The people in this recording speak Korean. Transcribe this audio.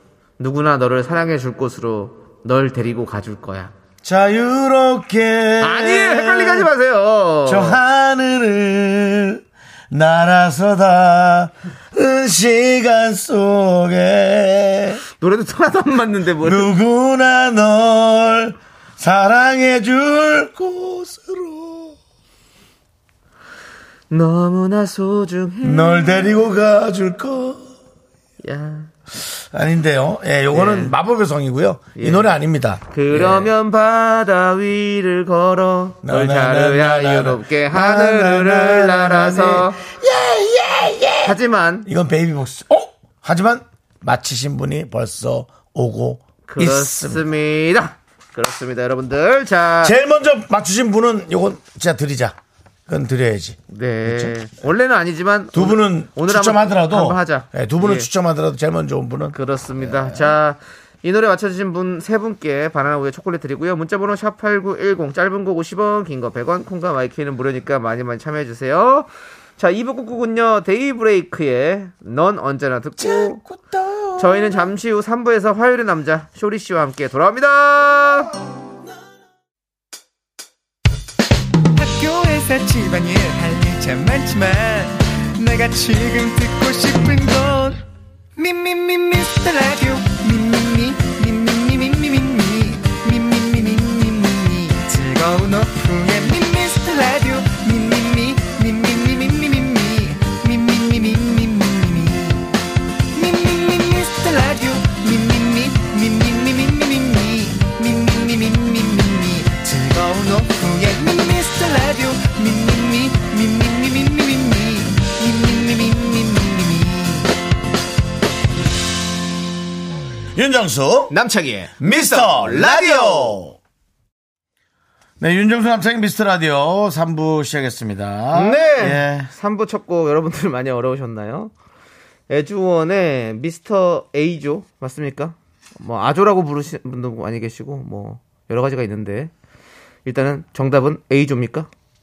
누구나 너를 사랑해 줄 곳으로 널 데리고 가줄 거야. 자유롭게. 아니에요, 헷갈리게 하지 마세요. 저 하늘을 날아서다. 그 시간 속에 노래도 하나도 안 맞는데 뭐. 누구나 널 사랑해 줄 곳으로 너무나 소중해. 널 데리고 가줄 것 야. 아닌데요. 예, 요거는 예. 마법의 성이고요. 이 예. 노래 아닙니다. 예. 그러면 바다 위를 걸어 널 자르야 여롭게 하늘을 날아서 하지만 예, 이건 베이비복스. 어? 하지만 마치신 분이 벌써 오고 있습니다. 그렇습니다. 그렇습니다, 여러분들. 자, 제일 먼저 맞추신 분은 요건 진짜 드리자. 그건 드려야지. 네. 원래는 아니지만 두 분은 오늘 한번- 추첨하더라도 한번 하자. 예, 두 분은 예. 추첨하더라도 제일 먼저 온 분은 그렇습니다. 자, 이 노래 맞춰주신 분 세 분께 바나나 우유 초콜릿 드리고요. 문자번호 샵8910 짧은 거 50원 긴 거 100원 콩과 마이키는 무료니까 많이 많이 참여해주세요. 자 2부 꾹꾹은요 데이브레이크의 넌 언제나 듣고 저희는 잠시 후 3부에서 화요일의 남자 쇼리 씨와 함께 돌아옵니다. 학교에서 집안일 할 일 참 많지만 내가 지금 듣고 싶은 건 미미미 미스터 라디오 미미미 미미미 미미미 미미미 미미미 즐거운 오후에 미스터 라디오 미미미 미미미 미미미 미미미 미미미 미미미 미스터 라디오 미미미 미미미 미미미 미미미 미미미 즐거운 오후에 미스터 라디오 미미미 미미미 미미미 미미미 미미미 윤정수 남창희의 미스터 라디오. 네, 윤정수 남창의 미스터 라디오 3부 시작했습니다. 네. 예. 3부 첫 곡 여러분들 많이 어려우셨나요? 애주원의 미스터 에이조 맞습니까? 뭐 아조라고 부르시는 분도 많이 계시고 뭐 여러 가지가 있는데 일단은 정답은 에이조입니까?